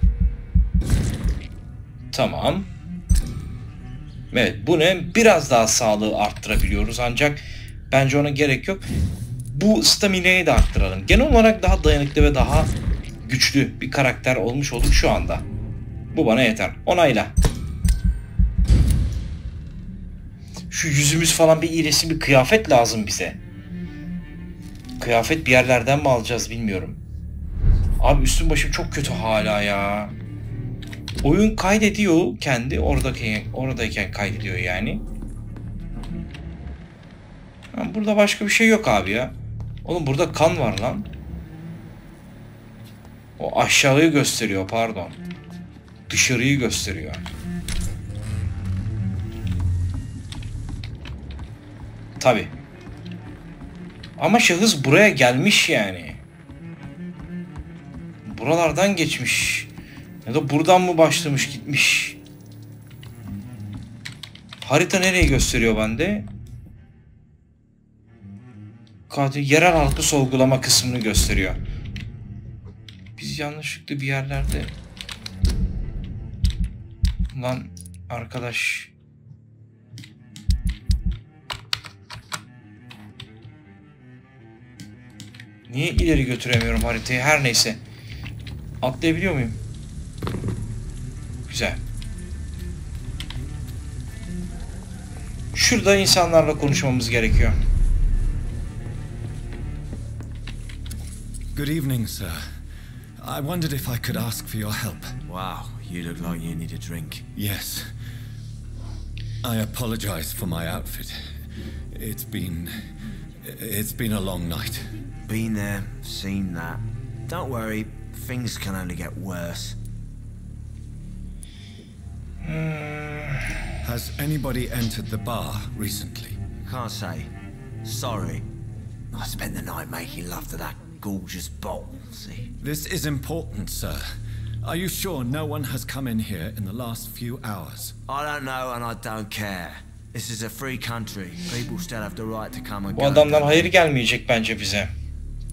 Tamam. Evet bu ne? Biraz daha sağlığı arttırabiliyoruz ancak bence ona gerek yok. Bu stamina'yı da arttıralım. Genel olarak daha dayanıklı ve daha güçlü bir karakter olmuş olduk şu anda. Bu bana yeter. Onayla. Şu yüzümüz falan bir iyileşsin bir kıyafet lazım bize. Kıyafet bir yerlerden mi alacağız bilmiyorum. Abi üstüm başım çok kötü hala ya. Oyun kaydediyor kendi oradaki oradayken kaydediyor yani. Ha, burada başka bir şey yok abi ya. Oğlum burada kan var lan. O aşağıyı gösteriyor pardon. Dışarıyı gösteriyor. Tabi. Ama şahıs buraya gelmiş yani. Buralardan geçmiş. Ya da buradan mı başlamış gitmiş. Harita nereyi gösteriyor bende? Katil yerel halkı sorgulama kısmını gösteriyor. Biz yanlışlıkla bir yerlerde... Lan arkadaş... Niye ileri götüremiyorum haritayı? Her neyse. Atlayabiliyor muyum? Güzel. Şurada insanlarla konuşmamız gerekiyor. Good evening, sir. I wondered if I could ask for your help. Wow, you look like you need a drink. Yes. I apologize for my outfit. It's been. It's been a long night. Been there, seen that. Don't worry, things can only get worse. Hmm. Has anybody entered the bar recently? Can't say. Sorry. I spent the night making love to that gorgeous bottle, see? This is important, sir. Are you sure no one has come in here in the last few hours? I don't know and I don't care. This is a free country. People still have the right to come and Bu go. adamdan don't hayır gelmeyecek bence bize.